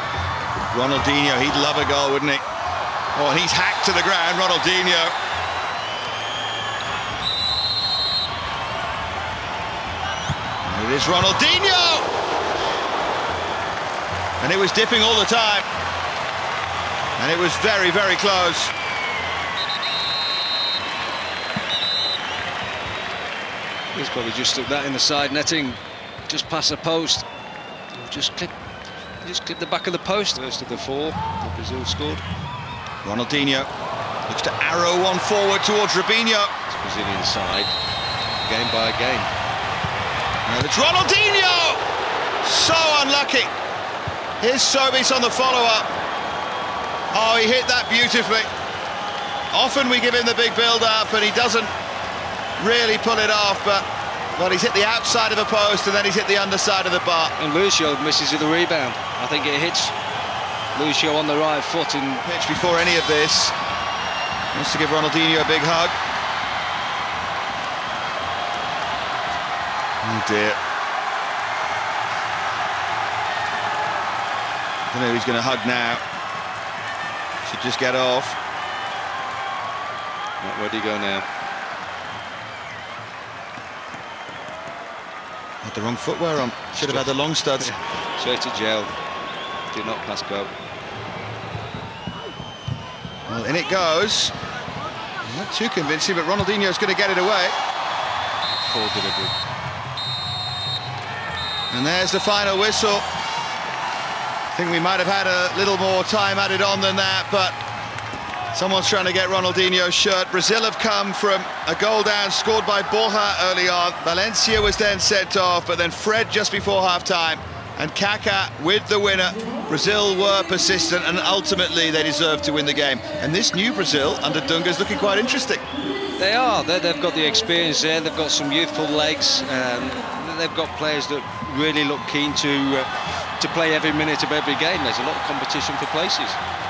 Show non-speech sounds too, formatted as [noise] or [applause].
Ronaldinho, he'd love a goal, wouldn't he? Oh, he's hacked to the ground, Ronaldinho. It is Ronaldinho! And it was dipping all the time. And it was very, very close. He's probably just stuck that in the side netting, just past the post. Just clip, just clip the back of the post. First of the four that Brazil scored. Ronaldinho looks to arrow one forward towards Robinho. It's Brazilian side, game by game. Now it's Ronaldinho! So unlucky. Here's Sobis on the follow-up. Oh, he hit that beautifully. Often we give him the big build-up and he doesn't really pull it off, but well, he's hit the outside of a post and then he's hit the underside of the bar. And Lucio misses it the rebound. I think it hits Lucio on the right foot in pitch before any of this. Wants to give Ronaldinho a big hug. Oh dear. I don't know who's going to hug now. Should just get off. Where do you go now? Had the wrong footwear on. Should have had the long studs. [laughs] Straight to jail. Did not pass go. Well, in it goes. Not too convincing, but Ronaldinho's going to get it away. Poor delivery. And there's the final whistle. I think we might have had a little more time added on than that, but someone's trying to get Ronaldinho's shirt. Brazil have come from a goal down scored by Borja early on. Valencia was then sent off, but then Fred just before half-time and Kaká with the winner. Brazil were persistent and ultimately they deserved to win the game. And this new Brazil under Dunga is looking quite interesting. They are. they have got the experience there. They've got some youthful legs. Um, they've got players that really look keen to uh, to play every minute of every game. There's a lot of competition for places.